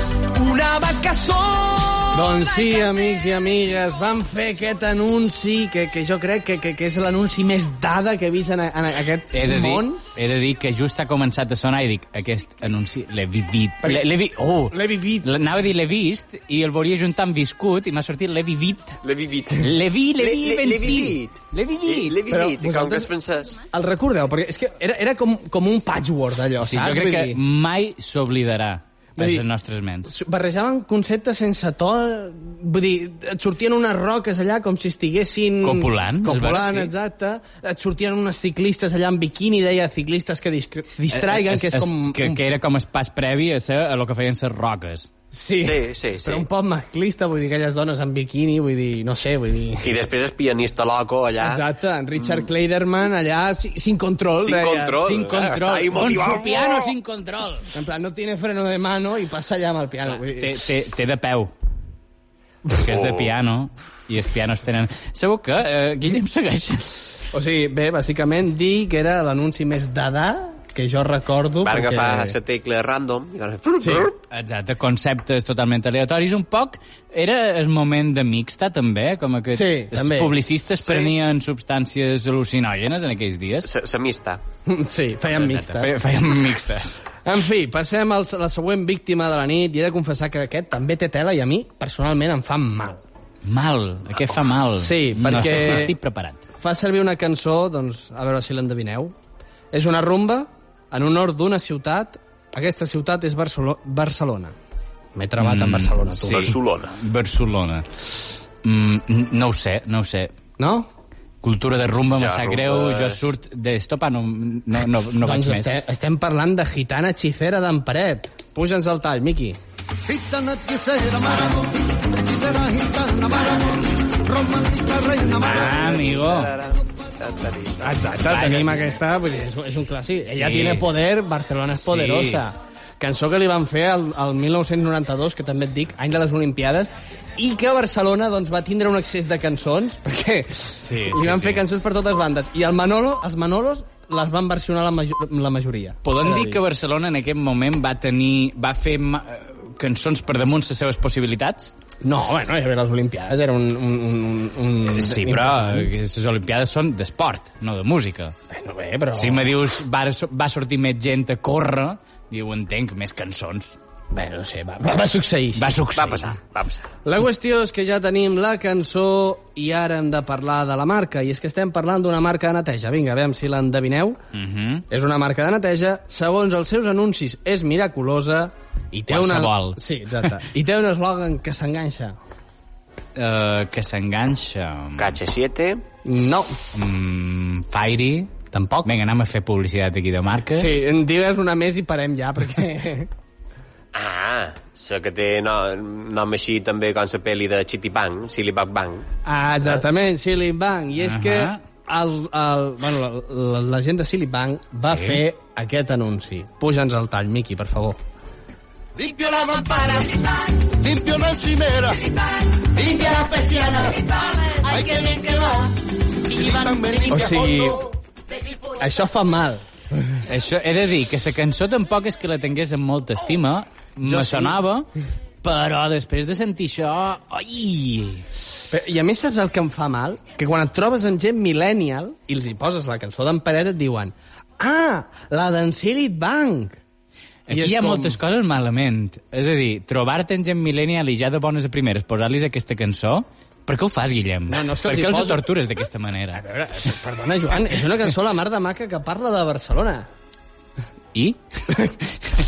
una vaca sola. Doncs sí, amics i amigues, van fer aquest anunci que, que jo crec que, que, que és l'anunci més dada que he vist en, a- en aquest He de, dir, món. he de dir que just ha començat a sonar i dic, aquest anunci l'he vivit. L'he l'he vi... Oh! L'he vivit. Anava a dir l'he vist i el volia juntar amb viscut i m'ha sortit l'he vivit. L'he vivit. L'he vi, l'he vi, L'he- l'he- l'he vencit. vivit. L'he I- L'he vivit. Però vivit, i com que vosaltres- és francès. El recordeu, perquè és que era, era com, com un patchwork allò, Sí, saps? jo crec Vull que dir- mai s'oblidarà a Vull dir- les nostres ments. barrejaven conceptes sense to, vull dir, et sortien unes roques allà com si estiguessin... Copulant, es Copulant, veure, sí. exacte. Et sortien unes ciclistes allà en biquini, deia ciclistes que discre- distraiguen, Eh, Es- que es- és com... Que, un... que era com el pas previ a, ser, a lo que feien les roques. Sí, Sí, sí, sí. però un poc masclista, vull dir, aquelles dones en biquini, vull dir, no sé, vull dir... I després és pianista loco allà. Exacte, en Richard Clayderman allà, si- sin control, Mm. Sin deia. control. Sin eh, control. està ahí Con motivado. su Oh. piano sin control. En plan, no tiene freno de mano i passa allà amb el Ah, piano. vull dir. Ah, Té, té, té de peu. Perquè és de Oh. piano. I els pianos tenen... Segur que, eh, Guillem, segueix. O sigui, bé, bàsicament dir que era l'anunci més d'edà que jo recordo. Va perquè- agafar la tecla random i va fer... Sí. Exacte, conceptes totalment aleatoris. Un poc era el moment de mixta, també, com que Sí, els també. publicistes Sí. prenien substàncies al·lucinògenes en aquells dies. S'amista. Sí, Exacte, feien mixtes. fe- Feien mixtes. En fi, passem al, a la següent víctima de la nit i he de confessar que aquest també té tela i a mi personalment em fa mal. Mal, què fa mal? Sí, No sé perquè- si estic preparat. Fa servir una cançó, doncs, a veure si l'endevineu. És una rumba en honor d'una ciutat. Aquesta ciutat és Barcelo Barcelona. M'he trebat mm, en Barcelona, tu. Sí. Barcelona. Barcelona. Mm, n- no ho sé, no ho sé. No? Cultura de rumba, Ja, ja, sap greu, rumbes. jo surt d'estopa, no, no, no, no vaig doncs més. estem, estem parlant de Gitana Hechicera d'en Paret. Puja'ns al tall, Miqui. Gitana hechicera, marabú, hechicera gitana, marabú, romántica reina madre. Ah, amigo. Exacte, Vaja, tenim tio. aquesta... Vull dir, és, és un clàssic. Sí. Ella tiene poder, Barcelona és Sí. poderosa. Cançó que li van fer al, al 1992, que també et dic, any de les Olimpiades, i que Barcelona doncs, va tindre un excés de cançons, perquè sí, sí, li van sí. fer cançons per totes bandes. I el Manolo, els Manolos les van versionar la, major, la majoria. Podem És a dir que Barcelona en aquest moment va tenir... va fer ma- eh, cançons per damunt les seves possibilitats? No, bueno, ja ve les Olimpiades, era un... un, un, un Sí, però eh, les Olimpiades són d'esport, no de música. Bueno, bé, però... Si me dius va, va sortir més gent a córrer, diu, entenc, més cançons. Bé, no sé, va, va succeir. Va succeir. Va passar, va passar. La qüestió és que ja tenim la cançó i ara hem de parlar de la marca, i és que estem parlant d'una marca de neteja. Vinga, a veure si l'endevineu. Mhm. És una marca de neteja, segons els seus anuncis és miraculosa... I té Qualsevol. Una... Sí, exacte. I té un eslògan que s'enganxa. Eh, que s'enganxa. Cache 7, No. Mm, Fairy. Tampoc. Vinga, anem a fer publicitat aquí de marques. Sí, en digues una més i parem ja, perquè... Ah, la que té no, nom així també com la pel·li de Chitipang, Silly Bang Bang. Ah, exactament, Silly Bank. I és Ahà. que el, el, bueno, la, la, la gent de Silly Bank va sí. fer aquest anunci. Puja'ns al tall, Miqui, per favor. Limpio la mampara, limpio la encimera, limpia la persiana. Ay, qué bien que va. Silipan, me limpia O sigui, fondo. Això fa mal. Això, he de dir que la cançó tampoc és que la tingués amb molta estima, me sonava, però després de sentir això... Ai! Però, I a més saps el que em fa mal? Que quan et trobes amb gent millennial i els hi poses la cançó d'en Peret et diuen Ah, la d'en Silit Bank. I Aquí és hi ha com- moltes coses malament. És a dir, trobar-te en gent millennial i ja de bones a primeres posar-los aquesta cançó... Per què ho fas, Guillem? No, no, és que per els hi què els poso- tortures d'aquesta manera? Perdona, Joan, és una cançó la mar de maca que parla de Barcelona. I?